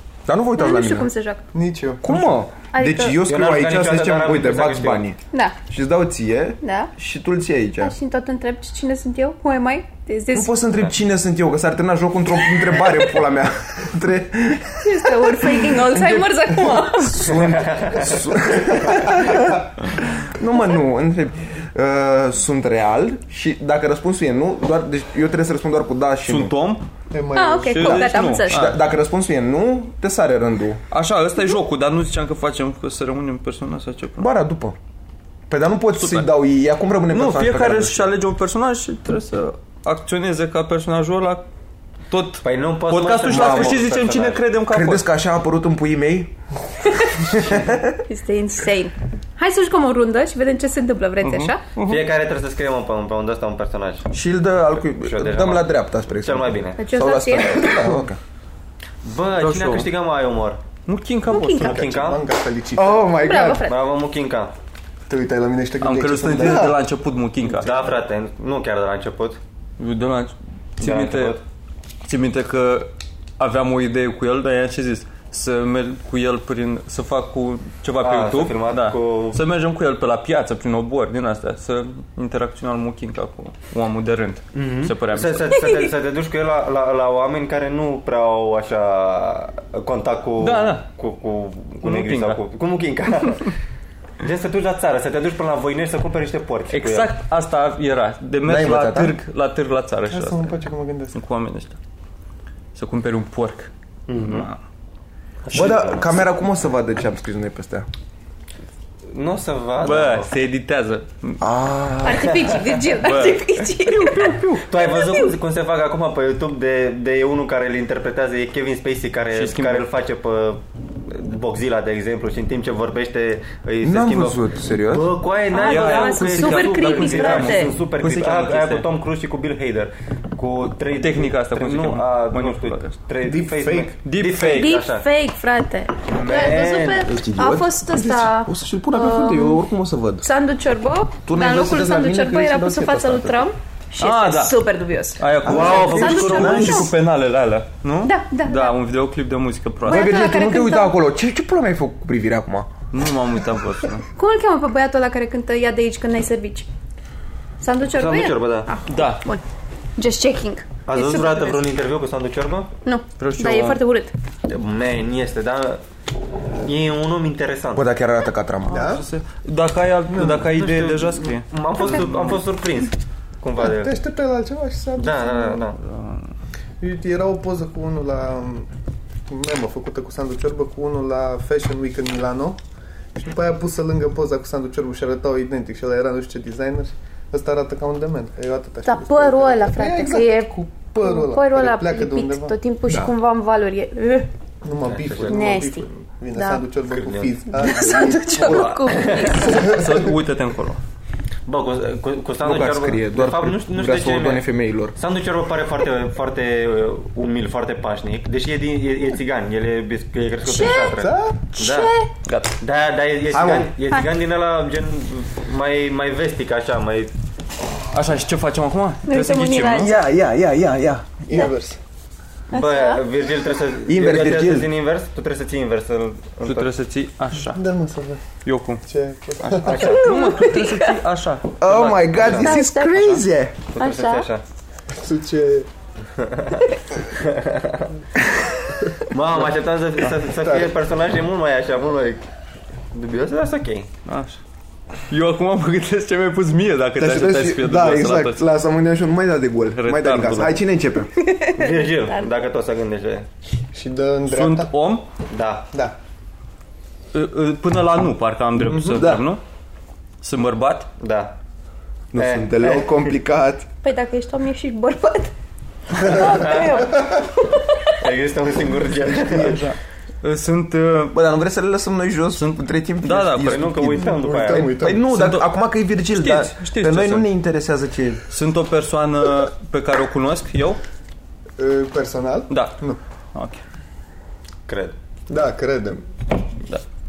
Dar nu vă uitați Eu la nu știu mine. cum se joacă. Nici eu. Cum, mă? Adică- Deci eu scriu n-am aici jucat să niciodată, dar zicem, am uite, înțeles bați că știu. banii. Da. Și îți dau ție Da. și tu îl ții aici. Da, și tot întreb cine sunt eu? Who am I? This, Nu this pot să întreb cine sunt eu, că s-ar termina jocul într-o întrebare, pula mea. Între... este we're faking Alzheimer's acum. Sunt... sunt... nu mă, nu, întreb. Uh, sunt real și dacă răspunsul e nu, doar, deci eu trebuie să răspund doar cu da și Sunt nu. om? E mai Ah, ok, Și cool, deci gata, am nu. înțeles. Ah. Da, dacă răspunsul e nu, te sare rândul. Așa, ăsta e jocul, dar nu ziceam că facem că să rămânem persoana sau ce până. Bara după. Păi dar nu pot Super. să-i dau ei, acum rămâne Nu, persoana pe fiecare care- își alege un personaj și trebuie să acționeze ca personajul ăla tot Păi nu poți podcastul mă, și să- la da, mă, sfârșit zicem personaj. cine credem că a Credeți fost. că așa a apărut în puii mei? Este insane. Hai să jucăm o rundă și vedem ce se întâmplă, vreți așa? Fiecare trebuie să scrie, mă, pe, un- pe un ăsta un personaj. Și îl dă al cui... Și eu deja Dăm m-am- la dreapta, spre Cel exemplu. mai bine. Deci eu Sau să la fie... stânga. Da, ok. Bă, cine și eu. a câștigat mai umor? Nu Kinka Boss. Kinka. Muchinca? Manga felicită. Oh my Bravo, god. frate. Bravo, Muchinca. Te uitai la mine și te Am gândeai ce crezut să să-mi înțeles dai. de la început Muchinca. Da, frate, nu chiar de la început. De la Țin Da, minte, început. țin minte că aveam o idee cu el, dar i-am ce zis? Să merg cu el prin, să fac cu ceva pe A, YouTube. să filmat da. cu- Să mergem cu el pe la piață, prin obor, din astea. Să interacționăm al Muchinca cu omul de rând. Mhm. Se părea Să, mișto. să, să, te, să te duci cu el la, la, la oameni care nu prea au așa contact cu Da, da. cu cu, cu Cu negri muchinca. sau cu cu muchinca. Gen să te duci la țară, să te duci până la Voinești să cumperi niște porci. cu el. Exact asta era. De mers N-ai la învățat, da? târg, la târg la țară și Hai să asta. mă pace că mă gândesc. Sunt cu oamenii ăștia. Să cumperi un porc. Mhm. Da. Bă, dar camera cum o să vadă ce am scris noi pe astea? Nu o să vadă. Bă, se editează. Artificii, Virgil, artificii. Tu ai văzut Da, cum, cum se fac acum pe YouTube de, de e unul care îl interpretează, e Kevin Spacey care, Și schimbă. care îl face pe Boxila, de exemplu, și în timp ce vorbește îi se N-am schimbă. văzut, serios? Bă, cu aia n-ai Ah, văzut, da, cu sunt el, super cu- creepy, cu- cu- frate. Da, Sunt super Cum se creepy. cheamă Aia, aia cu chestia? Tom Cruise și cu Bill Hader. Cu trei... Tehnica asta, trei, cum se nu, cheamă? a, nu știu, Manipularea asta. trei... Deep face- fake. Deep Deep fake. fake, Deep așa. fate, frate. Tu ai văzut Ești pe... idiot? A fost ăsta... uh, O deci, să și-l pun acolo, frate, eu oricum o să văd. Sandu Ciorbo, Tu ne dar în înveți să locul te la Sandu mine că Ciorbo eu era să dau pusă ție pe fața lui asta, Trump și Ah, este da. super dubios. Aia cu, Wow, a S-a făcut dus și cu cel români mai și cu jos. penalele alea, nu? Da, da, Da, da. un videoclip de muzică proastă. Băi, Băiatul ăla Virgil, tu care nu te uita cânta- acolo. Ce, ce pula mea ai făcut cu privirea acum? Nu m-am uitat pe asta. Cum îl cheamă pe băiatul ăla care cântă Ia de aici când n-ai servici? Sandu Ciorbo Sandu e? Ciorbă, da. Ah, Da. Bun. Just checking. Ați E văzut super vreodată dubios. vreun interviu cu Sandu Ciorbă? Nu, Vreau și dar eu e am. foarte urât. Man, este, dar e un om interesant. Bă, dar chiar arată ca trama. Da? Dacă ai, alt, dacă ai idee, știu. deja scrie. am, fost, am fost surprins cumva de Te Deci- el. așteptai la altceva și s-a dus. Da, da, da, da. Uite, Era o poză cu unul la um, memă făcută cu Sandu Ciorbă cu unul la Fashion Week în Milano și după aia pusă lângă poza cu Sandu Ciorbă și arătau identic și ăla era nu știu ce designer și ăsta arată ca un dement, că eu atât așa. Dar Da, părul ăla, frate, E, exact, că e cu părul ăla, părul care ăla pleacă de lipit undeva. tot timpul Da. și cumva în valuri. E... Nu mă bifuri, nu mă Nasty. bifuri. Vine Da. Sandu Ciorbă cu Cârnea. fiz. Azi, Sandu Ciorbo cu... Să, uite-te încolo. Bă, cu, cu, cu Nu sandwich că ciorbă- scrie, doar de fapt, nu știu, nu știu vrea de să ce o done mi-a- femeilor. Sandwichul meu pare foarte, foarte uh, umil, foarte pașnic, deși e, din, e, e țigan, el e, bis- e crescut Ce? în șatră. Da? Da. Gata. Da, da, e, e Hai, țigan, mă. e Hai. țigan din ăla gen mai, mai vestic așa, mai... Așa, și ce facem acum? Trebuie să uităm în ghicim, miraj. nu? Ia, ia, ia, ia, ia. Invers. Bă, Virgil trebuie să... Invers, eu trebuie Virgil. să țin invers, tu trebuie să ții invers. Îl, Tu îl trebuie să ții așa. Da, mă să văd Eu cum? ce... Așa. Nu, mă, tu trebuie să ții așa. Oh my god, this Da, is stai. crazy! tu trebuie să Așa. ții așa. Cu ce... Da. Mamă, mă așteptam să, să, să fie personaje mult mai așa, mult mai... Dubios, dar sunt ok. Așa. Eu acum mă gândesc ce mi-ai pus mie dacă te așteptai să fie da, dubioasă la exact. toți. La să mă și eu, nu mai da de gol. Mai da din Retardul. casă. Hai, cine începe? Virgil, dacă tot să gândește. Și dă în dreapta? Sunt om Da. Da. uh, uh, până la nu, parcă am dreptul să întreb, nu? Sunt bărbat? Da. Nu Eh, sunt deloc complicat. Păi dacă ești om, ești și bărbat. Da, greu. Există un singur gen. Uh, Sunt... uh, Bă, dar nu vrei să le lăsăm noi jos sunt între timp? Da, da, păi Nu, că uităm după aia. Uităm, uităm. Păi nu, Sunt dar o- acum că e Virgil, Știți, dar știți pe ce noi nu sunt. ne interesează ce e. Sunt o persoană pe care o cunosc eu? Uh, Personal? Da. Nu. Ok. Cred. Da, credem.